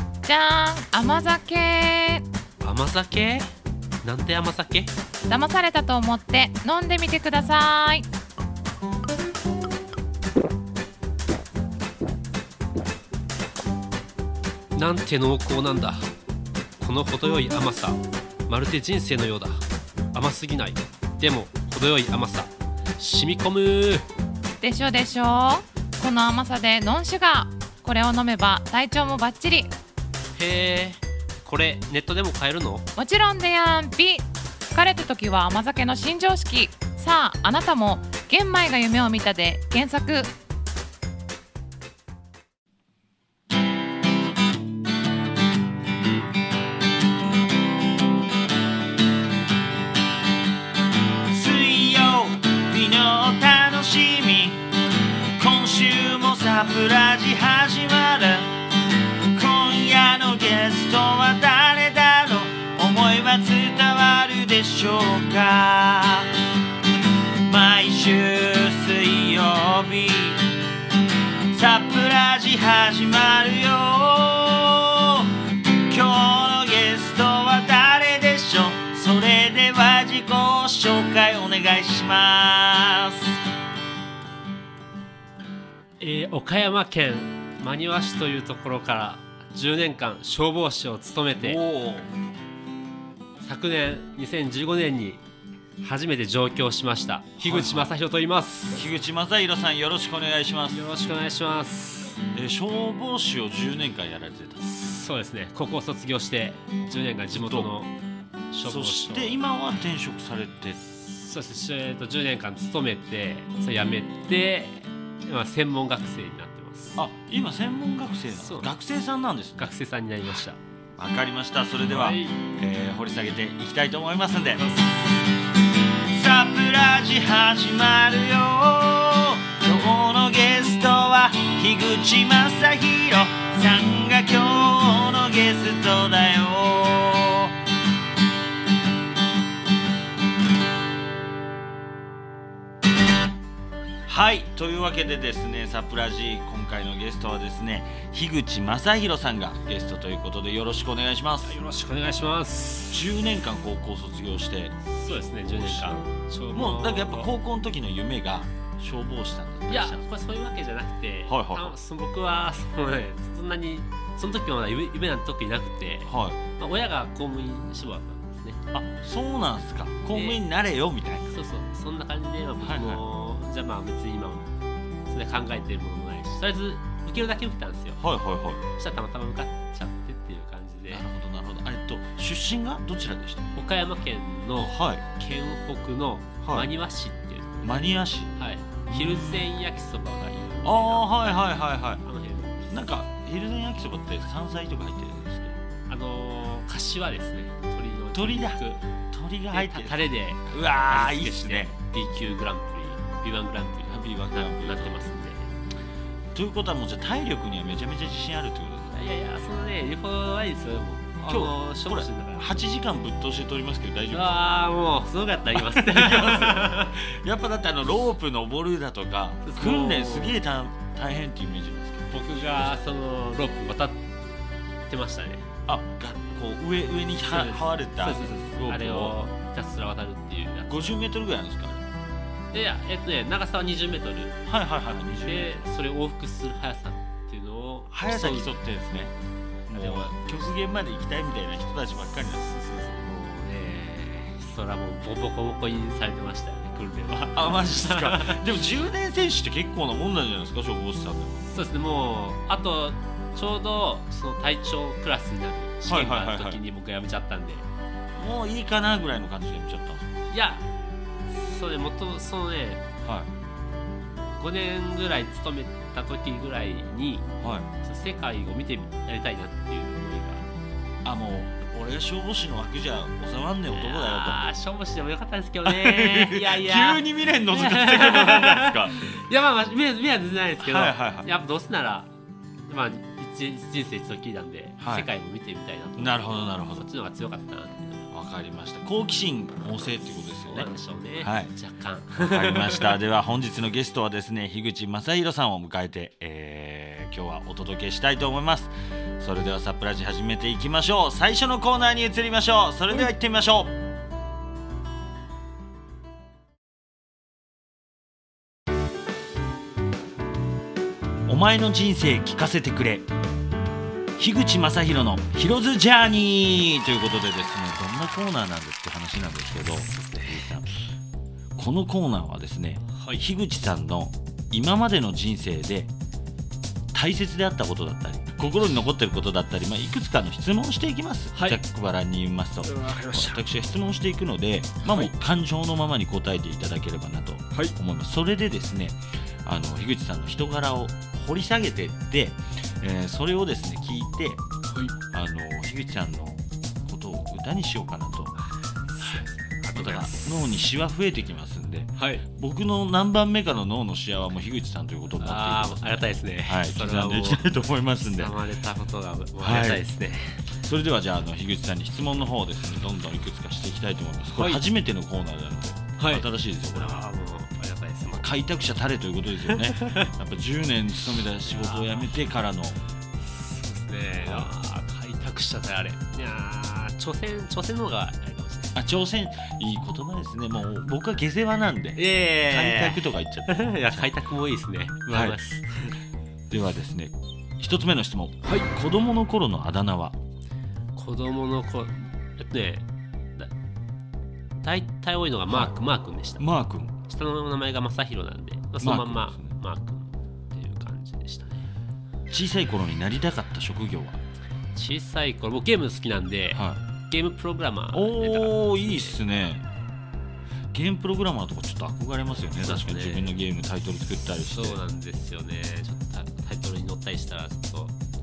じゃーん甘酒甘酒なんて甘酒騙されたと思って飲んでみてくださいなんて濃厚なんだこの程よい甘さまるで人生のようだ甘すぎないでも程よい甘さ染み込むでしょでしょこの甘さでノンシュガーこれを飲めば体調もバッチリへえこれネットでも買えるのもちろんでやんぴ疲れた時は甘酒の新常識さああなたも「玄米が夢を見た」で検索水曜日の楽しみ今週もサプラジ始まる今夜のゲストは誰だろう思いは伝わるでしょうか毎週水曜日サプラジ始まるよ今日のゲストは誰でしょうそれでは自己紹介お願いしますえー岡山県真庭市というところから10年間消防士を務めてお昨年2015年に初めて上京しました樋口正弘と言います、樋口正宏さんよろしくお願いします、よろしくお願いしますえー消防士を10年間やられてたそうですね高校卒業して10年間地元の消そ防し士をて今は転職されてそうですね、えーと10年間勤めてそれ辞めて今専門学生になってますあ今専門学生なそのう学生さんなんですね学生さんになりましたわかりましたそれでは、はいえー掘り下げていきたいと思いますんでサプラジ始まるよ今日のゲストは樋口正宏さんが今日のゲストだよはいというわけでですねサプラジ今回のゲストはですね樋口正宏さんがゲストということでよろしくお願いしますよろしくお願いします10年間高校卒業してそうですね10年間消防もうなんかやっぱ高校の時の夢が消防士さんだったいりやしたんですこれそういうわけじゃなくて、はいはいたそ僕はその、ね、そんなにその時はまだ夢夢なんて特になくて、かはいまあ、親が公務員志望だったんですねあそうなんすか公務員になれよみたいな、そうそうそんな感じで、まあ、僕も、じゃあまあ別に今もそれ考えてるものもないしとりあえず受けるだけ受けたんですよはいはいはそしたらたまたま受かっちゃってっていう感じでなるほどなるほどあえっと出身がどちらでした岡山県のはい県北のは真い庭市っていう、マニア市はい昼前焼きそばが有名あなあはいはいはいはあの辺ですいなんかヒルデン焼きそばって山菜とか入ってるんですあのー、柏ですね鳥の鳥だ肉けど鶏が入でってるタレでうわーい味付いっけすしてね B 級グランプリ B1 グランプリ B1 グランプリななってますんでということはもうじゃあ体力にはめちゃめちゃ自信あるってことですねいやいやそのねよほどないですよでもあ今の日勝負してんだから8時間ぶっ通して撮りますけど大丈夫ですかああもうすごかったら言います やっぱだってあのロープ登るだとかそうそう訓練すげえ大大変っていうイメージなんですけど僕がそのロープ渡ってましたねあがこう上上にはそうですはわれたそうロそうそうそうあーれプををひたすら渡るっていうやつ50メートルぐらいなんですかあでいやえっとね長さは 20m れはいはいはい20メーでトルそれを往復する速さっていうのを速さ競競うってですねあれもはう極限まで行きたいみたいな人たちばっかりなんですねえそらもうボコボコにされてましたよね訓練は あマジっすかでも10年選手って結構なもんなんじゃないですか消防士さんでもそうですねもうあとちょうどその隊長クラスになる試験がある時に僕辞めちゃったんで、いもういいかなぐらいの感じでやっちゃったんですかやそれもとそのねは5年ぐらい勤めた時ぐらいにいはいその世界を見てみやりたいなっていう思いあもう俺が消防士の枠じゃ収まんねえが男だよとああ勝負してもよかったんですけどねいやいや急に未練のぞかせてくるのなんですいやまあまあ目は目は出てないですけど、はいはいはいやっぱどうせならまあ一人生一度きりなんで、はい世界も見てみたいなとかなるほどなるほそっちの方が強かったなっていうの どわ分かりました好奇心旺盛っていうことですそようねなんでしょうね、はい若干わかりました。では本日のゲストはですね、樋口正宏さんを迎えて、えー今日はお届けしたいと思います。それではサプライズ始めていきましょう。最初のコーナーに移りましょう。それでは行ってみましょう。お前の人生聞かせてくれ。樋口正宏のヒロズジャーニーということでですね、どんなコーナーなんですって話なんですけど、このコーナーはですね、はい樋口さんの今までの人生で大切であったことだったり心に残ってることだったり、まあ、いくつかの質問をしていきます、はいざっくばらんに言いますとわかりま私が質問していくので、まあ、もう感情のままに答えていただければなとはい思います、それでですねあの樋口さんの人柄を掘り下げてって、えーそれをですね聞いてあの樋口さんのことを歌にしようかなとりがとうございます脳にシワ増えてきますんではい、僕の何番目かの脳のシワはもう樋口さんということにあなっていーますありがたいですねはい、それは刻んもでういきたいと思いますんで刻まれたことがもうありがたいですね、それではじゃああの樋口さんに質問の方をですねどんどんいくつかしていきたいと思いますこはれい初めてのコーナーなので、はい新しいですよこれはああもうありがたいですまあ 開拓者たれということです よねやっぱ10年勤めた仕事を辞めてからのそうですねあー開拓者であれいやー朝鮮朝鮮の方があれかもしれないあ挑戦いい言葉ですねもう僕は下世話なんで開え拓とか言っちゃった拓いや 開拓もいいですねはい思いますではですね一つ目の質問はい子供の頃のあだ名は子供の子えっとねだ大体多いのがマーク、マー君でしたマー君下の名前が正弘なんで、まあ、そのまんまママー君っていう感じでしたね小さい頃になりたかった職業は小さい頃僕ゲーム好きなんで、はいゲームプログラマーでたお ーいいっすねゲームプログラマーとかちょっと憧れますよねそうで確すかねに自分のゲームタイトル作ったりしてそうなんですよねちょっとタイトルに載ったりしたらちょっと